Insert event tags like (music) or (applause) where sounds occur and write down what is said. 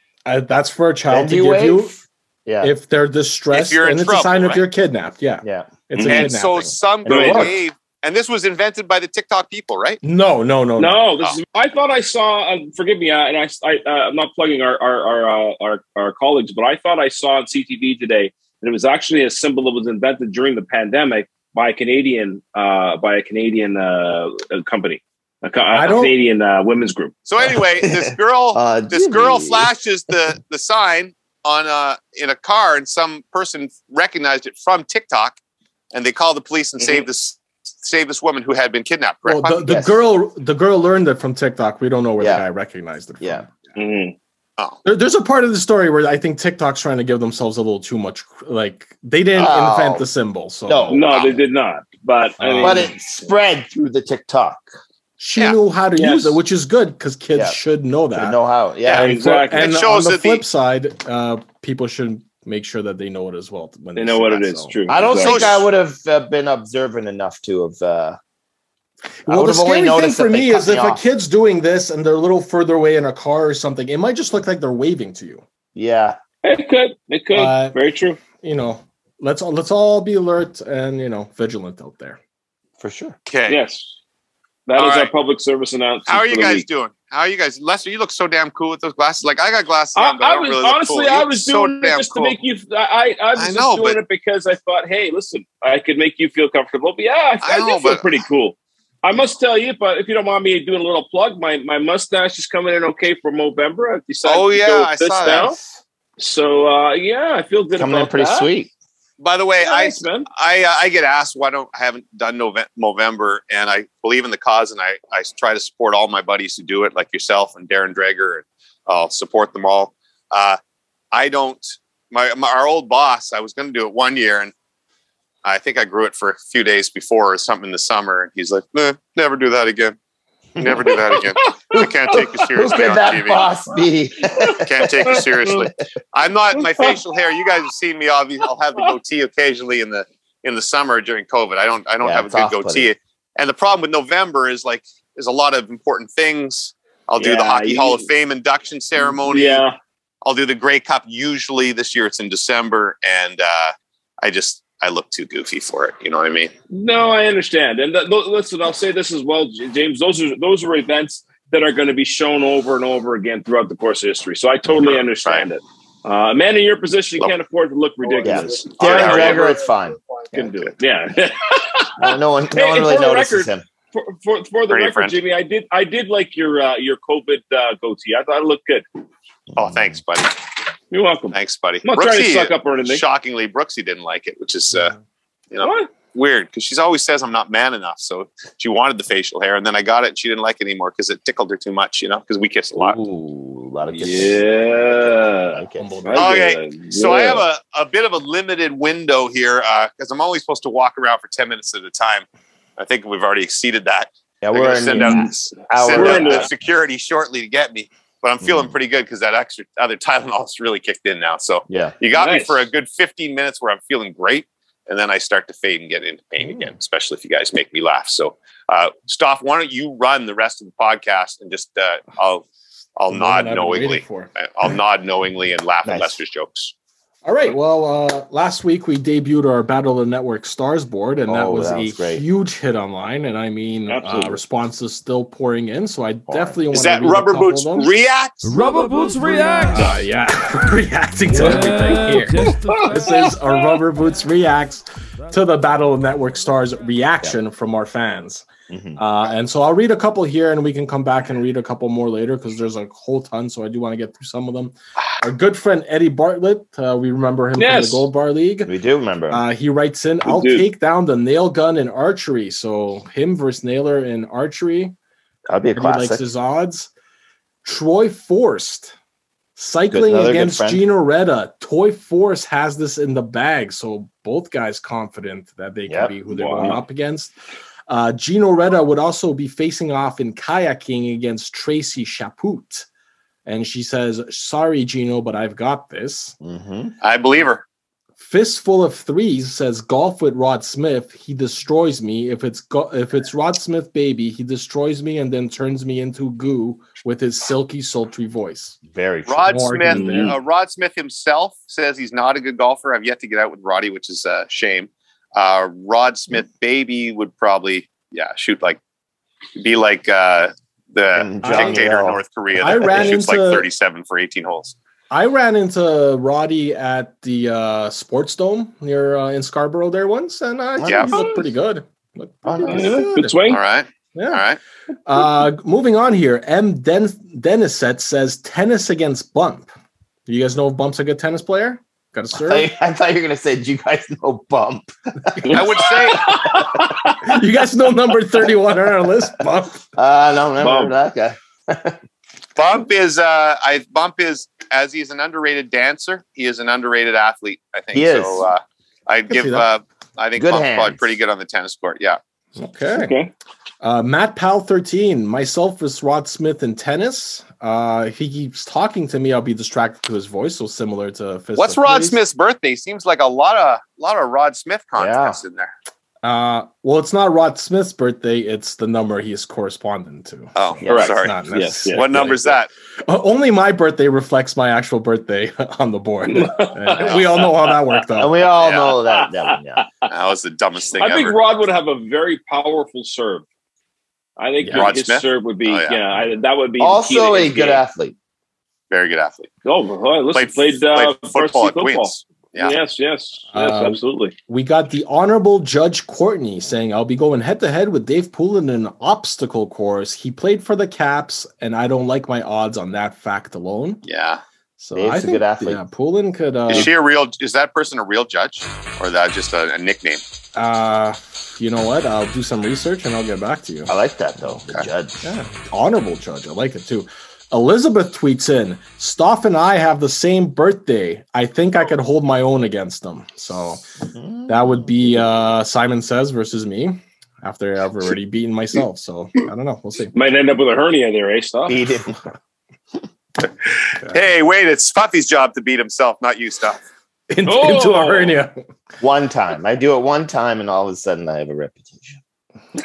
uh, that's for a child Bendy to give you. wave. Yeah. if they're distressed If you're in and it's trouble, a sign right? Mm-hmm. if you're kidnapped. Yeah. yeah. It's a and kidnapping. so some And it guy worked. gave, and this was invented by the TikTok people, right? no, no, no, no. No, this is, I thought I saw. Uh, forgive me, uh, and I, I uh, I'm not plugging our our our, uh, our our colleagues, but I thought I saw on CTV today that it was actually a symbol that was invented during the pandemic by a Canadian uh, by a Canadian uh, uh, company, a, co- I a don't- Canadian uh, women's group. (laughs) So anyway, this girl, Uh, this girl Jimmy. flashes the the sign on uh in a car, and some person recognized it from TikTok, and they call the police and Mm-hmm. save this save this woman who had been kidnapped. Correct? Well, the, the Yes. girl, the girl learned it from TikTok. We don't know where Yeah. the guy recognized it. From. Yeah. Mhm. There- there's a part of the story where I think TikTok's trying to give themselves a little too much. Like they didn't Oh. invent the symbol, so No. No, they did not. But I Uh, mean, But it spread through the TikTok. she Yeah. knew how to Yes. use it, which is good because kids Yeah. should know Should that. know how. Yeah. Yeah. And, for- Exactly. and It shows on the that the- flip side, uh, people should make sure that they know it as well. When they know what see it that, is. so. True. I don't Exactly. think I would have uh, been observant enough to have. Uh, I Well, the would've only scary thing noticed for if they me cut is me if off. a kid's doing this and they're a little further away in a car or something, it might just look like they're waving to you. yeah. It could. It could. Uh, Very true. You know, let's all, let's all be alert and you know vigilant out there. For sure. okay. Yes. That is All our right. public service announcement. How are for you the guys week. doing? How are you guys, Lester? You look so damn cool with those glasses. Like I got glasses I, on, but I, I don't was really look honestly, cool. You I look was so doing it damn just cool. to make you. I I, I was I just know, doing but- it because I thought, hey, listen, I could make you feel comfortable. But yeah, I I, I, know, do feel but- pretty cool. I must tell you, but if you don't mind me doing a little plug, my, my mustache is coming in okay for Movember. I've decided Oh, to yeah, go with I this saw that. now. So uh, yeah, I feel good Coming about in pretty that. sweet. By the way, I Thanks, man. I, uh, I get asked why don't I haven't done Nove- Movember, and I believe in the cause, and I, I try to support all my buddies who do it, like yourself and Darren Dreger, and I'll support them all. Uh, I don't. My, my our old boss, I was going to do it one year, and I think I grew it for a few days before or something in the summer, and he's like, "Nah, "Never do that again. Never do that (laughs) again. I can't take you Who seriously could on that TV. boss be? (laughs) Can't take you seriously. I'm not (laughs) my facial hair. You guys have seen me. Obviously, I'll have the goatee occasionally in the in the summer during COVID. I don't I don't Yeah, have a it's good off-putting. goatee. And the problem with November is like there's a lot of important things. I'll do the Yeah, Hockey you- Hall of Fame induction ceremony. Yeah, I'll do the Grey Cup. Usually this year it's in December, and uh, I just I look too goofy for it. You know what I mean? no, I understand. And th- th- listen, I'll say this as well, J- James. Those are those are events that are going to be shown over and over again throughout the course of history. So I totally understand it. Uh, a man in your position Well- can't afford to look ridiculous. Darren Yeah. Dreger, it's fine. Couldn't do it. Yeah. (laughs) No, no one, Hey, no one and really for the notices record- him. for, for, for the Pretty record, friend. Jimmy, I did I did like your uh, your COVID uh, goatee. I thought it looked good. Oh, Mm. thanks, buddy. You're welcome. Thanks, buddy. I'm not trying to suck up or anything. shockingly, Brooksy didn't like it, which is Mm. uh, you know What? weird because she's always says I'm not man enough. So she wanted the facial hair, and then I got it, and she didn't like it anymore because it tickled her too much. You know, because we kissed a lot. Ooh, a lot of kisses. Yeah. Okay. Humble brag. Okay, Yeah. So I have a, a bit of a limited window here because I'm only supposed to walk around for ten minutes at a time. I think we've already exceeded that. Yeah, They're we're gonna in send the out (laughs) hour. send We're out in the it. security shortly to get me, but I'm feeling Mm. pretty good because that extra other (laughs) Tylenol's really kicked in now. So Yeah. you got me Nice. for a good 15 minutes where I'm feeling great. And then I start to fade and get into pain again, especially if you guys make me laugh. So, uh, Stoff, why don't you run the rest of the podcast and just uh, I'll I'll The moment nod I've been waiting knowingly. for. I'll nod knowingly and laugh at Nice. Lester's jokes. All right. Well, uh, last week we debuted our Battle of the Network Stars board, and that Oh, was that a was great. huge hit online. And I mean, uh, Absolutely. responses still pouring in. So I definitely want Is that rubber boots react? Rubber Boots Reacts. Uh, yeah, (laughs) reacting to Yeah, everything here. just the (laughs) This is a rubber boots reacts to the Battle of Network Stars reaction from our fans. Mhm. Uh, and so I'll read a couple here and we can come back and read a couple more later because there's a whole ton. So I do want to get through some of them. Our good friend Eddie Bartlett, uh, we remember him from Yes. the Gold Bar League. We do remember. him. Uh, he writes in, I'll dude. take down the nail gun in archery. So him versus Naylor in archery. That'd be a He likes classic. his odds. Troy Forst, cycling another good against friend. Gino Retta. Troy Forst has this in the bag. So both guys confident that they Yep. can be who they're Wow. going up against. Uh, Gino Retta would also be facing off in kayaking against Tracy Chaput. And she says, Sorry, Gino, but I've got this. Mhm. I believe her. Fistful of Threes says golf with Rod Smith. He destroys me. If it's go- if it's Rod Smith, baby, he destroys me and then turns me into goo with his silky, sultry voice. Very true. Rod More Smith, than that. uh, Rod Smith himself says he's not a good golfer. I've yet to get out with Roddy, which is a shame. Uh, Rod Smith, baby, would probably yeah shoot like be like uh, the And John dictator in Wall. North Korea. I That ran shoots like into- thirty-seven for eighteen holes. I ran into Roddy at the uh, Sports Dome near uh, in Scarborough there once, and I Yeah. yeah. he looked pretty good. Looked Oh, pretty nice. good. Good swing. All right, all Yeah. right. Uh, moving on here, M. Den- Deniset says tennis against Bump. Do you guys know if Bump's a good tennis player? Got (laughs) to serve. I, I thought you were gonna say, "Do you guys know Bump?" I would say you guys know number 31 on our list, Bump. Uh, I don't remember that Bump. guy. Bump is uh, I Bump is as he's an underrated dancer. He is an underrated athlete. I think He is. so. Uh, I'd can give. see that. Uh, I think Good Bump's probably hands. pretty good on the tennis court. Yeah. Okay. Okay. Uh, Matt Powell 13. Myself is Rod Smith in tennis. Uh, if he keeps talking to me, I'll be distracted to his voice. So similar to Fist What's of Rod Furies. Smith's birthday? Seems like a lot of lot of Rod Smith contests in there. Uh, well, it's not Rod Smith's birthday. It's the number he is corresponding to. Oh, Yeah, It's sorry. not Yes, necessarily- yes. What number's that? Uh, Only my birthday reflects my actual birthday (laughs) on the board. And we all know how that worked And out. we all Yeah. know that. that one, yeah. That was the dumbest thing I think ever. Rod would have a very powerful serve. I think Yeah. Rod his Smith? serve would be, Oh, yeah. yeah, I, that would be the key Also, to a his good game. athlete. Very good athlete. Oh, well, listen, played, played uh, varsity football at football. Queens. Yeah. Yes, yes, yes, Um, absolutely. We got the Honorable Judge Courtney saying, I'll be going head to head with Dave Poulin in an obstacle course. He played for the Caps, and I don't like my odds on that fact alone. Yeah. So Dave's I a think good athlete. Yeah, Poulin could. Uh, Is she a real? Is that person a real judge, or that just a, a nickname? uh, you know what? I'll do some research and I'll get back to you. I like that though. The Okay. judge. (laughs) Yeah, honorable judge. I like it too. Elizabeth tweets in, Stoff and I have the same birthday. I think I could hold my own against them. So that would be uh, Simon Says versus me after I've already beaten myself. So I don't know. We'll see. (laughs) Might end up with a hernia there, eh, Stop? Beat him. Hey, wait! It's Puffy's job to beat himself, not you, stuff. In- Oh! Into a hernia. one time. I do it one time, and all of a sudden, I have a (laughs) reputation.